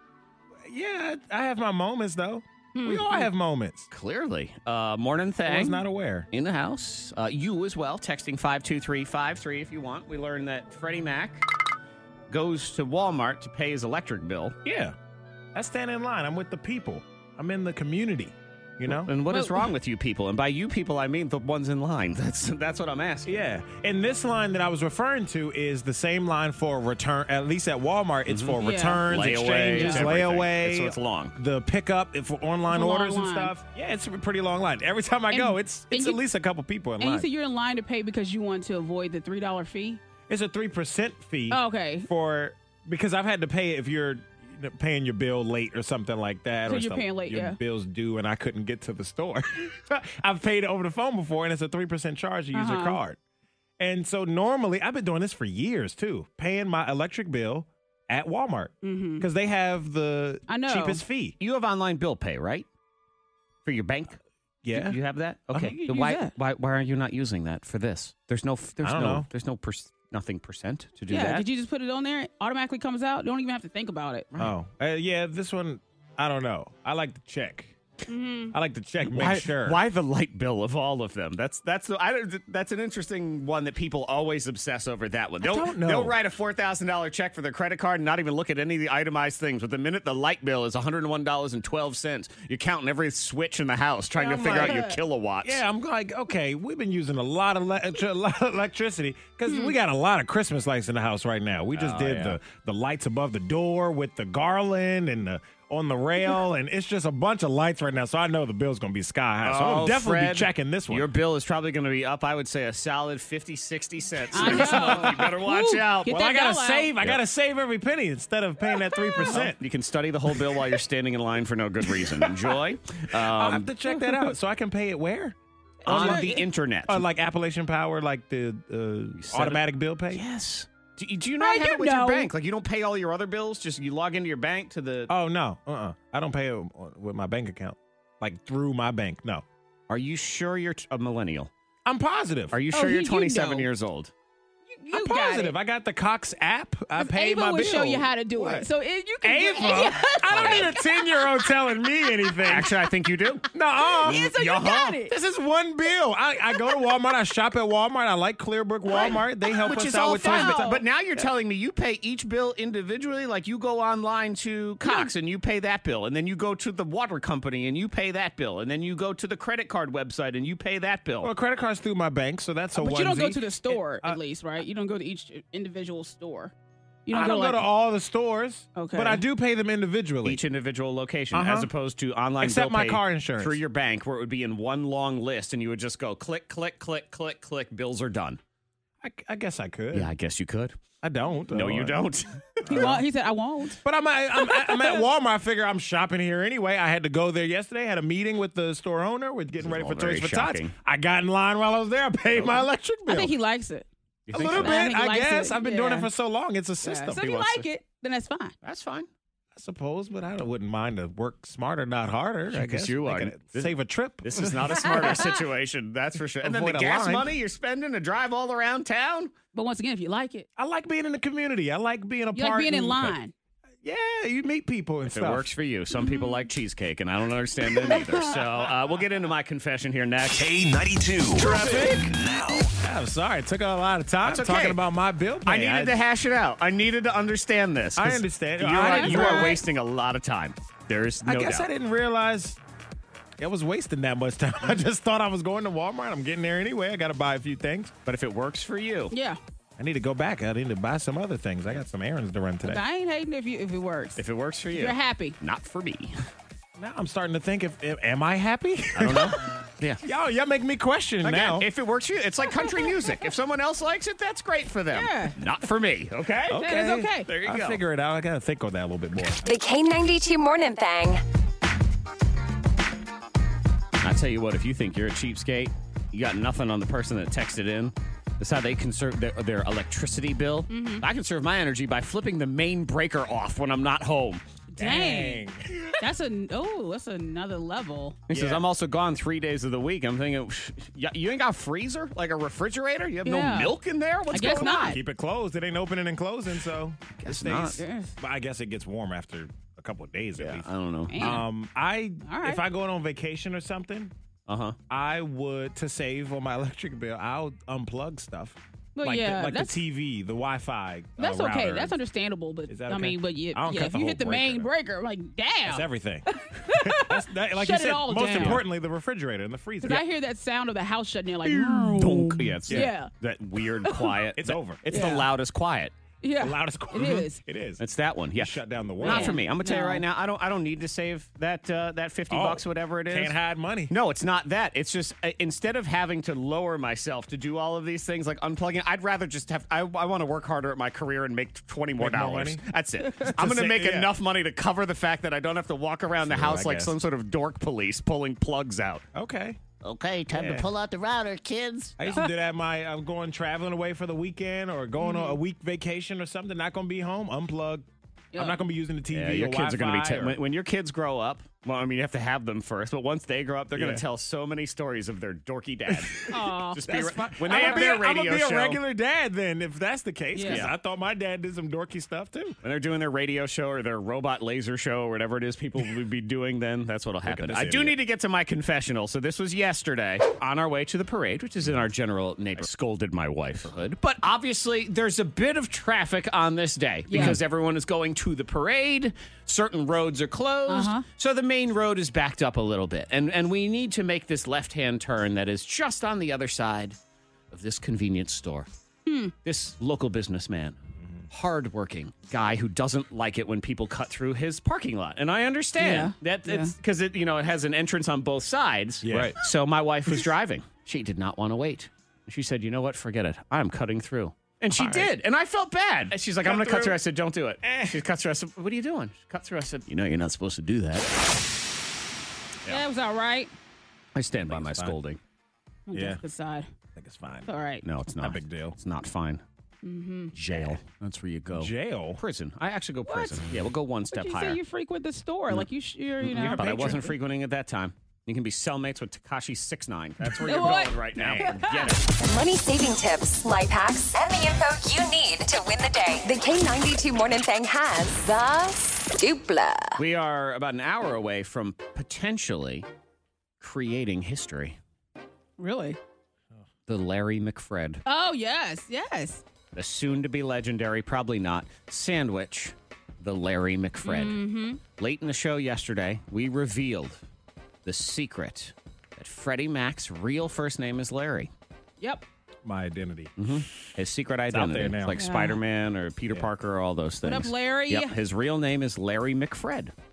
yeah, I have my moments though. We all have moments. Clearly. Uh, morning I thing. was not aware. in the house. Uh, you as well, texting 52353 if you want. We learned that Freddie Mac goes to Walmart to pay his electric bill. Yeah, I stand in line. I'm with the people. I'm in the community. You know. And what is wrong with you people? And by you people, I mean the ones in line. That's that's what I'm asking. Yeah, and this line that I was referring to is the same line for return. At least at Walmart, it's for Yeah. returns, Layaways, exchanges, everything. layaway. It's- so it's long. The pickup if for online It's a long orders and line. stuff. Yeah, it's a pretty long line. Every time I go, And- it's and it's you- at least a couple people in And you line. said you're in line to pay because you want to avoid the three dollar fee. It's a three percent fee. Oh, okay. For because I've had to pay it if you're you know, paying your bill late or something like that. So or you're some- paying late, your yeah. Bills due, and I couldn't get to the store. I've paid it over the phone before, and it's a three percent charge. You use your Uh-huh. card, and so normally I've been doing this for years too, paying my electric bill at Walmart because Mm. they have the I know. cheapest fee. You have online bill pay, right? For your bank? Yeah. You have that? Okay. you Then use why, that. why why are you not using that for this? There's no f- there's I don't no know. there's no per- nothing percent to do yeah. that. Did you just put it on there? It automatically comes out. You don't even have to think about it. Oh, uh, yeah. This one, I don't know. I like to check. I like to check, make why, sure. why the light bill of all of them? That's that's the, I don't, that's an interesting one that people always obsess over. That one. They'll, don't know. They'll write a four thousand dollar check for their credit card and not even look at any of the itemized things. But the minute the light bill is one hundred and one dollars and twelve cents, you're counting every switch in the house, trying Oh I'm to figure like- out your kilowatts. Yeah, I'm like, okay, we've been using a lot of, electri- a lot of electricity because we got a lot of Christmas lights in the house right now. We just did the, the lights above the door with the garland and the on the rail, and it's just a bunch of lights right now. So I know the bill's going to be sky high. So I'll Oh, definitely Fred, be checking this one. Your bill is probably going to be up, I would say, a solid 50, 60 cents. I this know. month. You better watch Woo, out. get well, that I gotta dollar out. save. I gotta save every penny instead of paying that three percent. You can study the whole bill while you're standing in line for no good reason. Enjoy. I'll Um, have to check that out so I can pay it where? on the internet. Uh, like Appalachian Power, like the uh, said it. automatic bill pay. Yes. Do, do you not I have it don't with your know. bank? Like you don't pay all your other bills. Just you log into your bank to the. Oh no, uh, uh I don't pay it on- with my bank account, like through my bank. No, Are you sure you're t- a millennial? I'm positive. Are you Oh, sure he- you're you 27 know. years old? You, you I'm got it. positive. I got the Cox app. I pay Ava my will bill. show you how to do What? it. So it, you can. do Ava, it. I don't need a ten-year-old telling me anything. Actually, I think you do. No, Yeah, so you got it. This is one bill. I, I go to Walmart. I shop at Walmart. I like Clearbrook Walmart. They help Which us is out all with fine, things. but, but now you're telling me you pay each bill individually. Like you go online to Cox and you pay that bill, and then you go to the water company and you pay that bill, and then you go to the credit card website and you pay that bill. Well, credit cards through my bank, so that's a But you don't go onesie. to the store, uh, at least, right? You don't go to each individual store. You I don't go like- to all the stores, Okay. but I do pay them individually. each individual location Uh-huh. as opposed to online Except bill my pay car insurance. through your bank where it would be in one long list and you would just go click click click click click bills are done I, I guess I could. yeah i guess you could I don't. no though. you I- don't He, won't, he said, "I won't." But I'm, I'm, I'm at Walmart. I figure I'm shopping here anyway. I had to go there yesterday. Had a meeting with the store owner. We're getting is ready all for very Toys for Tots. shocking. I got in line while I was there. I paid my electric bill. I think he likes it. a little so? I bit, think he I, likes guess. it, I've been doing yeah. it for so long. It's a system, Yeah. So if you wants like it, then that's fine. that's fine I suppose. But I don't- wouldn't mind to work smarter, not harder. I Because guess you They are- can this- save a trip. this is not a smarter situation that's for sure and then the Avoid a gas line. money you're spending to drive all around town But once again, if you like it, I like being in the community. I like being a you part. like being in and- line. Yeah, you meet people and if stuff. it works for you some people like cheesecake and i don't understand them either so uh, we'll get into my confession here next K92. Traffic now. I'm sorry, it took a lot of time That's okay. talking about my bill. I pay. needed to hash it out. I needed to understand this. 'cause I understand. You I are, you are understand. wasting a lot of time. There is no I guess doubt. I didn't realize I was wasting that much time. I just thought I was going to Walmart. I'm getting there anyway. I got to buy a few things. But if it works for you, Yeah, I need to go back. I need to buy some other things. I got some errands to run today. I ain't hating if you if it works. if it works for you, You're happy. Not for me. Now I'm starting to think if, if am I happy? I don't know. yeah. y'all, y'all make me question now. Again, if it works for you, it's like country music. If someone else likes it, that's great for them. Yeah. Not for me. Okay. That is okay. There you I go. figure it out. I got to think on that a little bit more. The K92 Morning Thing. I tell you what, if you think you're a cheapskate, you got nothing on the person that texted in. That's how they conserve their, their electricity bill. Mm-hmm. I conserve my energy by flipping the main breaker off when I'm not home. Dang. That's a oh, that's another level. He says, I'm also gone three days of the week. I'm thinking, "Y- you ain't got a freezer? Like a refrigerator? You have Yeah. no milk in there? What's I guess going not. Keep it closed. It ain't opening and closing, so Guess it not. stays. But I guess it gets warm after a couple of days at on? least. I don't know. Man. Um, I All right. if I go on vacation or something, Uh huh. I would to save on my electric bill. I'll unplug stuff. Well, like yeah, the, like the that's- TV, the Wi-Fi. uh, That's okay. router. That's understandable. But Is that I okay? mean, but yeah, I don't yeah cut if the you whole hit the breaker, main though. breaker, I'm like damn. That's everything. That's that, like Shut it you said. all most down. importantly, the refrigerator and the freezer. Because I hear that sound of the house shutting down, like Donk. Yeah, it's Yeah. Yeah. That weird quiet. It's That- over. It's Yeah. the loudest quiet. yeah, The loudest. It is. It is. It's that one. Yeah. shut down the world. Not for me. I'm gonna tell you No. right now. I don't. I don't need to save that. Uh, that fifty Oh, bucks, whatever it is. Can't hide money. No, it's not that. It's just uh, instead of having to lower myself to do all of these things like unplugging, I'd rather just have. I, I want to work harder at my career and make twenty more Make more dollars. money? That's it. I'm going say- to make yeah. enough money to cover the fact that I don't have to walk around the True, house I like guess. some sort of dork police pulling plugs out. Okay. Okay, time to Yeah. pull out the router, kids. I used to do that. My I'm going traveling away for the weekend or going on a week vacation or something. Not gonna be home. Unplug. I'm not gonna be using the TV. Yeah, your or kids are going to be Wi-Fi te- or- when, when your kids grow up. Well, I mean, you have to have them first, but once they grow up, they're going Yeah. to tell so many stories of their dorky dad. Aw. Just be re- when I'm they have gonna be, their I'm radio gonna be show, a regular dad then, if that's the case. 'cause Yeah. I thought my dad did some dorky stuff too. when they're doing their radio show or their robot laser show or whatever it is people would be doing, then that's what'll happen. this I do idiot. need to get to my confessional. So this was yesterday on our way to the parade, which is in our general neighborhood. I scolded my wife, but obviously there's a bit of traffic on this day Yeah. because everyone is going to the parade. Certain roads are closed, so the main road is backed up a little bit, and and we need to make this left-hand turn that is just on the other side of this convenience store. Hmm. This local businessman, Mm-hmm. hardworking guy who doesn't like it when people cut through his parking lot, and I understand that it's because it you know it has an entrance on both sides. Yeah. Right. So my wife was driving. She did not want to wait. She said, "You know what? Forget it. I'm cutting through." And she did, and I felt bad. And she's like, "I'm going to cut through. through." Eh. I said, "Don't do it." She cut through. I said, "What are you doing?" She cut through. I said, "You know you're not supposed to do that." that was all right. I stand by my fine. scolding. On Yeah. Jessica's side. I think it's fine. All right. Mm-hmm. No, it's not. Not a big deal. It's not fine. Hmm. Jail. That's where you go. Jail. Prison. I actually go prison. Yeah, we'll go one But step you higher. say you frequent the store, like you, sh- you're, you know. Yeah, but I Mm. Mm-hmm. patron. wasn't frequenting at that time. You can be cellmates with Takashi six nine. That's where you're What? going right now. Get it. Money saving tips, life hacks, and the info you need to win the day. The K92 Morning Thing has the dupla. We are about an hour away from potentially creating history. Really? The Larry McFred, Oh yes, yes. the soon to be legendary, probably not, sandwich, the Larry McFred. Mm-hmm. Late in the show yesterday, we revealed the secret that Freddie Mac's real first name is Larry. Mm-hmm. Yep. My identity. His secret out identity, there now. like Yeah. Spider Man or Peter Parker, or all those things. up, Larry? Yep, his real name is Larry McFred.